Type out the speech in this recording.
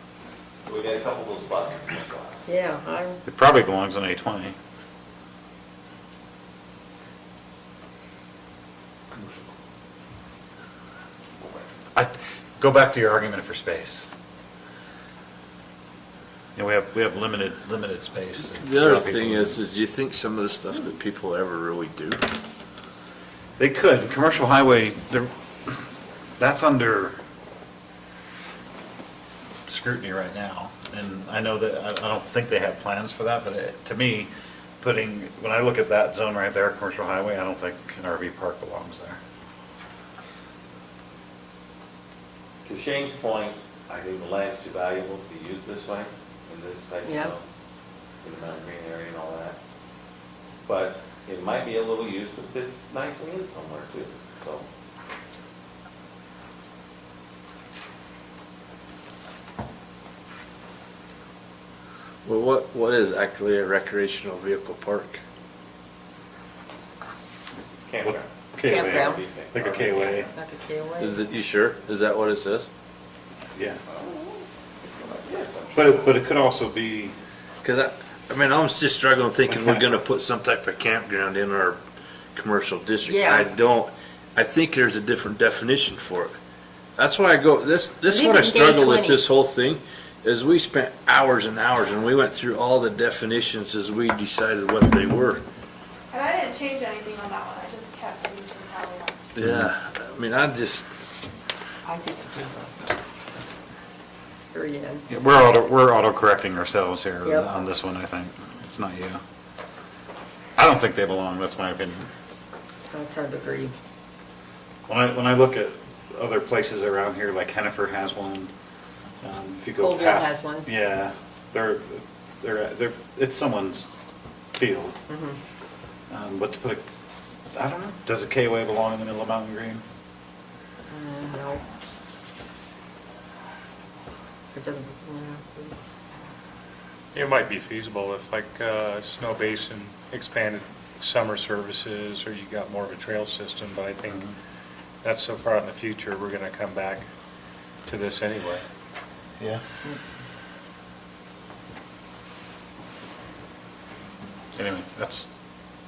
So we got a couple of those spots that can fly. Yeah, I'm, It probably belongs on A-20. Commercial. Go back. I, go back to your argument for space. You know, we have, we have limited, limited space. The other thing is, is do you think some of the stuff that people ever really do? They could, commercial highway, they're, that's under scrutiny right now. And I know that, I, I don't think they have plans for that, but it- to me, putting, when I look at that zone right there, commercial highway, I don't think an RV park belongs there. To Shane's point, I think the land's too valuable to be used this way, in this type of Yeah. zone, in the mountain green area and all that. But it might be a little use that fits nicely in somewhere too, so. Well, what, what is actually a recreational vehicle park? It's campground. K-way. Campground. Like a K-way, like a K away. Is it, you sure? Is that what it says? yeah. Yes, I'm But sure. it, but it could also be, Cause I, I mean, I'm just struggling thinking we're gonna put some type of campground in our commercial district. Yeah. I don't, I think there's a different definition for it. That's why I go, this, this is what I Leave it day struggle with 20. this whole thing, is we spent hours and hours and we went through all the definitions as we decided what they were. And I didn't change anything on that one, I just kept, it, this is how we are. Yeah, I mean, I just, I think. Here you go. Yeah, we're auto, we're auto-correcting ourselves here Yep. on this one, I think. It's not you. I don't think they belong, that's my opinion. I kind of agree. When I, when I look at other places around here, like Hennepin has one, um, if you go Colville past. has one. Yeah, they're, they're, they're, it's someone's field. Mm-hmm. Um, but to put a, I don't know, does a K-way belong in the middle of Mountain Green? Mm, No. It doesn't, no. It might be feasible if like uh, Snow Basin expanded summer services or you got more of a trail system, but I think that's so far out in the future, we're going to come back to this anyway. Yeah. Anyway, that's.